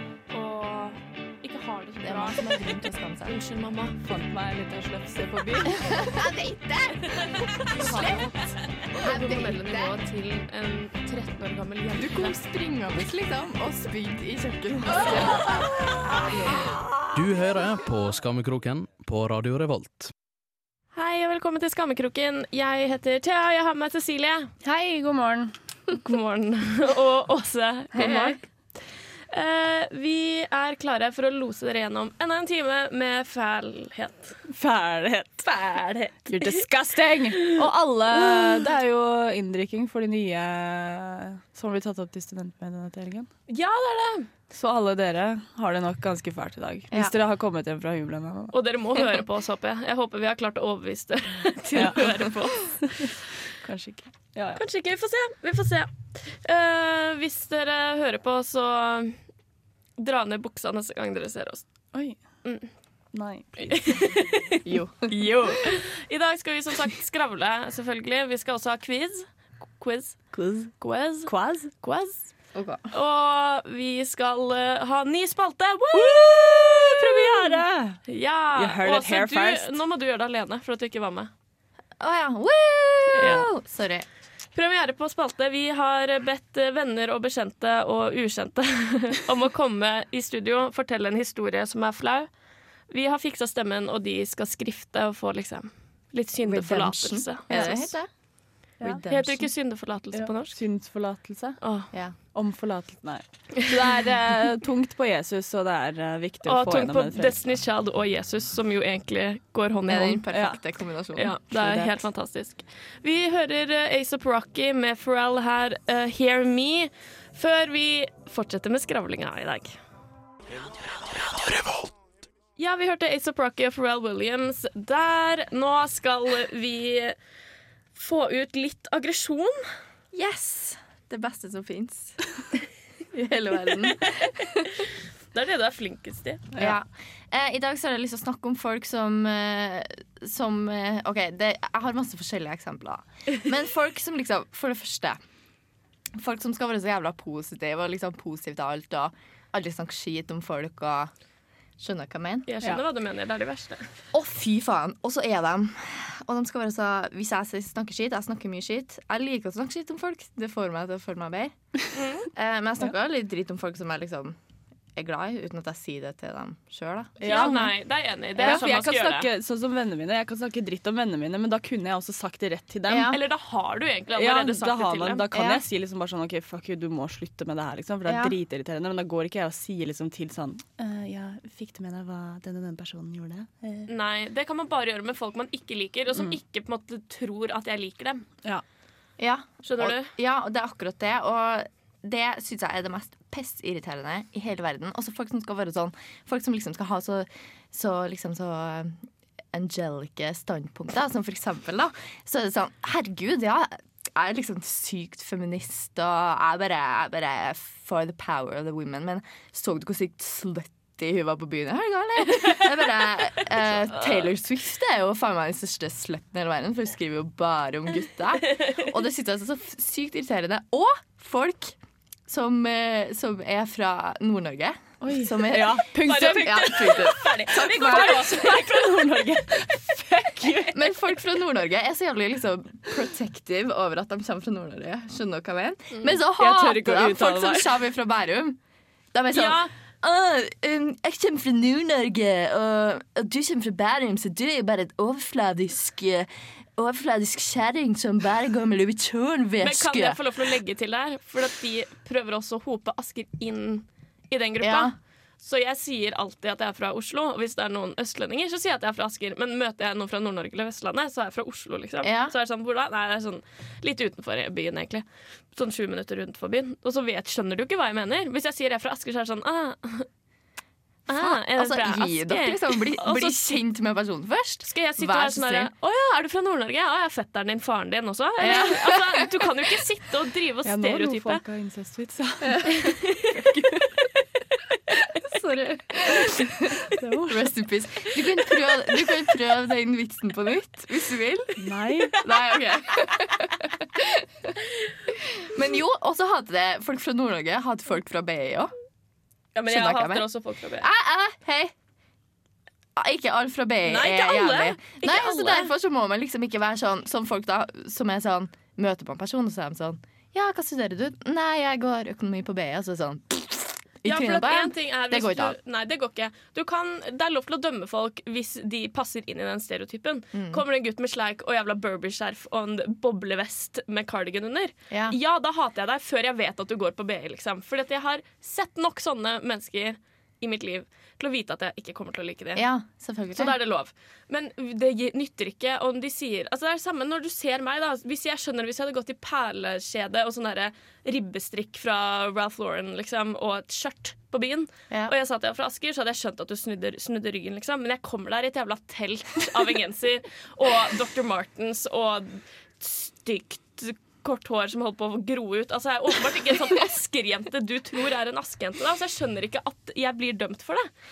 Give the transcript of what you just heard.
og ikke har det så Det er bra. man som har grunn til å skamme seg. Unnskyld, mamma. Fant meg en liten slefse på byen. Jeg vet det! Du har vet det til en 13 år gammel jente. Du kom springende liksom og spydde i kjøkkenet. Du hører på Skammekroken på Radio Revolt. Hei og velkommen til Skammekroken. Jeg heter Thea, jeg har med meg Cecilie. Hei, god morgen. God morgen. Og Åse. God morgen. Uh, vi er klare for å lose dere gjennom enda en time med fælhet. Fælhet. Fælhet. You're disgusting! Og alle Det er jo inndrikking for de nye som blir tatt opp til studentmediene til helgen. Ja, det er det. Så alle dere har det nok ganske fælt i dag. Hvis Ja. dere har kommet hjem fra hybelen. Og dere må høre på oss, håper jeg. Jeg håper vi har klart å overbevise dere til å høre på oss. Kanskje ikke. Ja, ja. Kanskje ikke. Vi får se. Vi får se. Uh, hvis dere hører på, så dra ned buksa neste gang dere ser oss. Oi. Mm. Nei. jo. Jo. I dag skal vi som sagt skravle, selvfølgelig. Vi skal også ha quiz. Quiz. Quiz. Quiz. Quiz. Quiz. Okay. Og vi skal uh, ha ny spalte. Woo! Premiere! Ja. You heard it here du, first. nå må du gjøre det alene for at du ikke var med. Å ja. Woo! Ja. Sorry. Premiere på spalte. Vi har bedt eh, venner og bekjente og ukjente om å komme i studio, fortelle en historie som er flau. Vi har fiksa stemmen, og de skal skrifte og få liksom litt syndeforlatelse. Ja, det heter helt det? Heter det ikke syndeforlatelse på norsk? Synsforlatelse. Oh. Ja. Om forlatelse Nei. Så det er uh, tungt på Jesus, og det er uh, viktig å Og få tungt det. Og tungt på Destiny's Child og Jesus, som jo egentlig går hånd i hånd. Det er den perfekte kombinasjonen. Ja, det er helt fantastisk. Vi hører uh, Ace Rocky med Pharrell her, uh, Hear Me, før vi fortsetter med skravlinga i dag. Ja, vi hørte Ace Rocky og Pharrell Williams der. Nå skal vi få ut litt aggresjon. Yes! Det beste som fins i hele verden. Det er det du er flinkest i. Ja. Eh, I dag så har jeg lyst til å snakke om folk som, eh, som eh, OK, det, jeg har masse forskjellige eksempler. Men folk som liksom For det første Folk som skal være så jævla positive og liksom positive til alt og aldri snakke skit om folk og Skjønner du hva jeg mener? Jeg skjønner hva du mener. Det er det verste. Å, fy faen. Og så er de Og de skal være så Hvis jeg snakker skit, jeg snakker mye skit Jeg liker å snakke skit om folk. Det får meg til å føle meg bedre. Eh, men jeg snakker litt dritt om folk som er liksom er glad i, uten at jeg sier det til dem sjøl. Ja, nei, det er jeg enig i. Det er ja, sånn jeg man kan skal gjøre det. sånn som vennene mine Jeg kan snakke dritt om vennene mine, men da kunne jeg også sagt det rett til dem. Ja. Eller da har du egentlig allerede ja, sagt det til man, dem. da kan Ja. jeg si liksom bare sånn OK, fuck you, du må slutte med det her, liksom. For det er Ja. dritirriterende. Men da går ikke jeg og sier liksom til sånn uh, Ja, fikk du med deg hva denne, den personen gjorde? Uh. Nei, det kan man bare gjøre med folk man ikke liker, og som ikke på en måte tror at jeg liker dem. ja. Ja, Skjønner og, du? Ja, det er akkurat det. Og det syns jeg er det mest pissirriterende i hele verden. Også folk som skal være sånn Folk som liksom skal ha så, så liksom så eh, angelike standpunkter, som for eksempel, da. Så er det sånn Herregud, ja. Jeg er liksom sykt feminist, og jeg bare, jeg bare for the power of the women. Men så du hvor sykt slutty hun var på byen i helga, eller? Er eh, Taylor Swift er jo faen meg den største slutten i hele verden, for hun skriver jo bare om gutter. Og det synes jeg er så sykt irriterende. Og folk som, eh, som er fra Nord-Norge. Som er, Ja, punktum. Ja, punktum. Ferdig. Vi for Fra Nord-Norge. Fuck you. Men folk fra Nord-Norge er så jævlig liksom protective over at de kommer fra Nord-Norge. Skjønner du hva jeg mener? Men så hater de folk som kommer fra Bærum. De er sånn Ja, «Åh, um, jeg kommer fra Nord-Norge, og, og du kommer fra Bærum, så du er jo bare et overfladisk eh, Overfladisk kjerring som bare går med Louis men kan jeg få lov til å legge til der? For at de prøver også å hope Asker inn i den gruppa. Ja. Så jeg sier alltid at jeg er fra Oslo, og hvis det er noen østlendinger, så sier jeg at jeg er fra Asker. Men møter jeg noen fra Nord-Norge eller Vestlandet, så er jeg fra Oslo, liksom. Ja. Så er det sånn, hvor da? Nei, det er sånn litt utenfor byen, egentlig. Sånn sju minutter utenfor byen. Og så vet, skjønner du ikke hva jeg mener. Hvis jeg sier jeg er fra Asker, så er det sånn ah, ah, er Altså, gi dere, liksom. Bli, bli kjent med personen først. Skal jeg sitte Vær så sånn snill. Å ja, er du fra Nord-Norge? Å ja, fetteren din, faren din også? Ja. altså, du kan jo ikke sitte og drive og Ja, nå lo noen folk av incestvits, ja. Sorry. Rest in peace. Du kan, prøve, du kan prøve den vitsen på nytt hvis du vil. Nei. Nei, OK. Men jo, også hadde hater det folk fra Nord-Norge. Hater folk fra BI òg. Ja, men jeg Skjønner hater også folk fra B. Æ, æ, hei. Ah, Ikke alle fra BI Nei, er ikke alle. jævlig. Ikke Nei, altså, alle. Derfor så må man liksom ikke være sånn som folk da Som er sånn Møter på en person, og så er de sånn Ja, hva studerer du? Nei, jeg går økonomi på BI. Og så er det sånn I Ja, trynet på en er Det går ikke du, Nei, det går ikke. Du kan, det er lov til å dømme folk hvis de passer inn i den stereotypen. Mm. Kommer det en gutt med sleik og jævla Burberry-skjerf og en boblevest med cardigan under, Ja. ja, da hater jeg deg før jeg vet at du går på BI, liksom. Fordi at jeg har sett nok sånne mennesker i mitt liv til å vite at jeg ikke kommer til å like dem. ja, selvfølgelig. Så da er det lov. Men det nytter ikke om de sier Altså Det er det samme når du ser meg, da. Hvis jeg skjønner hvis jeg hadde gått i perlekjede og sånn ribbestrikk fra Ralph Lauren liksom, og et skjørt på byen, Ja. og jeg sa at jeg var fra Asker, så hadde jeg skjønt at du snudde, snudde ryggen, liksom. Men jeg kommer der i et jævla telt av en genser og Dr. Martens og stygt kort hår som holdt på å gro ut. Altså, jeg er åpenbart ikke en sånn Asker-jente du tror er en askerjente. da, Så jeg skjønner ikke at jeg blir dømt for det.